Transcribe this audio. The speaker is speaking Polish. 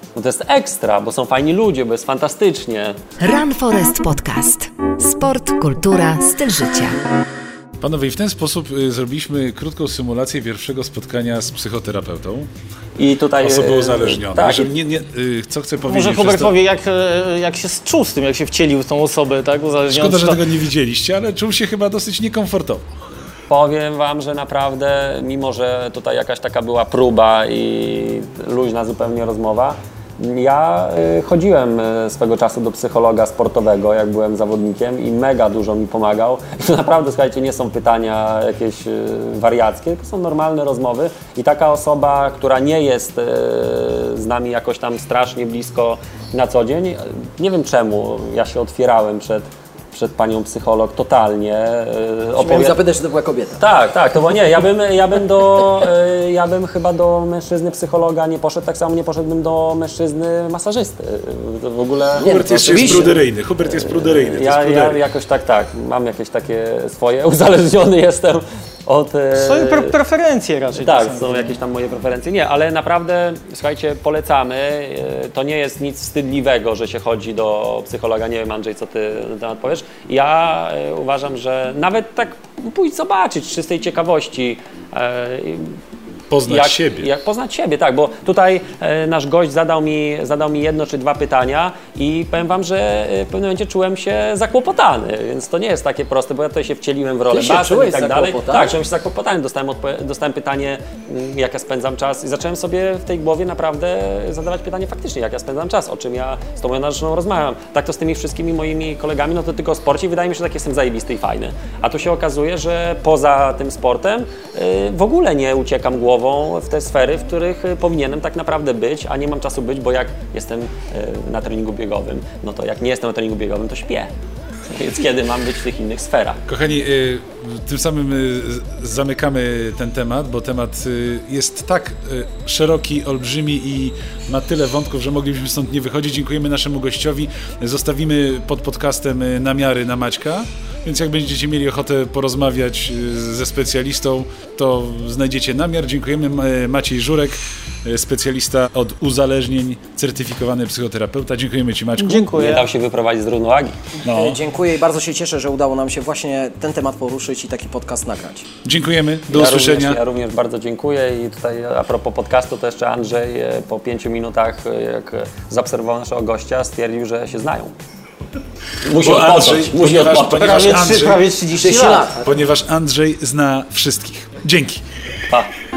Bo to jest ekstra, bo są fajni ludzie, bo jest fantastycznie. Run Forest Podcast. Sport, kultura, styl życia. Panowie, i w ten sposób y, zrobiliśmy krótką symulację pierwszego spotkania z psychoterapeutą. I tutaj... Osoby uzależnione. Tak, Że nie, nie, y, co chcę powiedzieć? Może Hubert to- powie, jak, e, jak się czuł z tym, jak się wcielił w tą osobę, tak? Uzależniony Szkoda, że to- tego nie widzieliście, ale czuł się chyba dosyć niekomfortowo. Powiem Wam, że naprawdę, mimo że tutaj jakaś taka była próba i luźna zupełnie rozmowa, ja y, chodziłem y, swego czasu do psychologa sportowego, jak byłem zawodnikiem i mega dużo mi pomagał. I to naprawdę, słuchajcie, nie są pytania jakieś y, wariackie, tylko są normalne rozmowy i taka osoba, która nie jest z nami jakoś tam strasznie blisko na co dzień, nie wiem czemu, ja się otwierałem przed, przed panią psycholog totalnie. y, Miałem zapytać, czy to była kobieta. tak, tak, to było nie. Ja bym, ja bym do, y, ja bym chyba do mężczyzny psychologa nie poszedł, tak samo nie poszedłbym do mężczyzny masażysty. W ogóle. Nie, Hubert no, jest, jest oczywiście. pruderyjny. Hubert jest pruderyjny. to jest ja, ja pruderyjny. jakoś tak, tak, mam jakieś takie swoje, uzależniony jestem od... y, Swoje pre preferencje raczej. tak, są jakiees tam moje preferencje. Nie, ale naprawdę, słuchajcie, polecamy. Yy, To nie jest nic wstydliwego, że się chodzi do psychologa. Nie wiem, Andrzej, co ty na ten temat powiesz. Ja yy, uważam, że nawet tak pójść zobaczyć z czystej ciekawości. Poznać jak, siebie. Jak poznać siebie, tak, bo tutaj e, nasz gość zadał mi, zadał mi jedno czy dwa pytania i powiem Wam, że e, w pewnym momencie czułem się zakłopotany, więc to nie jest takie proste, bo ja tutaj się wcieliłem w rolę Ty się basen i tak dalej. Tak, czułem się zakłopotany, dostałem, dostałem pytanie, mm, jak ja spędzam czas i zacząłem sobie w tej głowie naprawdę zadawać pytanie faktycznie, jak ja spędzam czas, o czym ja z tą moją narzeczoną rozmawiam. Tak to z tymi wszystkimi moimi kolegami, no to tylko o sporcie i wydaje mi się, że tak jestem zajebisty i fajny. A tu się okazuje, że poza tym sportem y, w ogóle nie uciekam głową w te sfery, w których y, powinienem tak naprawdę być, a nie mam czasu być, bo jak jestem y, na treningu biegowym, no to jak nie jestem na treningu biegowym, to śpię. Więc kiedy mam być w tych innych sferach? Kochani, y, tym samym y, zamykamy ten temat, bo temat y, jest tak y, szeroki, olbrzymi i ma tyle wątków, że moglibyśmy stąd nie wychodzić. Dziękujemy naszemu gościowi. Zostawimy pod podcastem namiary na Maćka, więc jak będziecie mieli ochotę porozmawiać ze specjalistą, to znajdziecie namiar. Dziękujemy. Maciej Żurek, specjalista od uzależnień, certyfikowany psychoterapeuta. Dziękujemy Ci Maćku. Nie Dziękuję. dał się wyprowadzić z równowagi. No, E, Dziękuję i bardzo się cieszę, że udało nam się właśnie ten temat poruszyć i taki podcast nagrać. dziękujemy. Do ja usłyszenia. Również, ja również bardzo dziękuję i tutaj a propos podcastu to jeszcze Andrzej e, po pięciu minutach, e, jak zaobserwował naszego gościa, stwierdził, że się znają. Musi Bo odpocząć, musi ponieważ- odpocząć. ponieważ Prawie, Andrzej- trzy, prawie 30 30 lat. lat. ponieważ Andrzej zna wszystkich. Dzięki. Pa.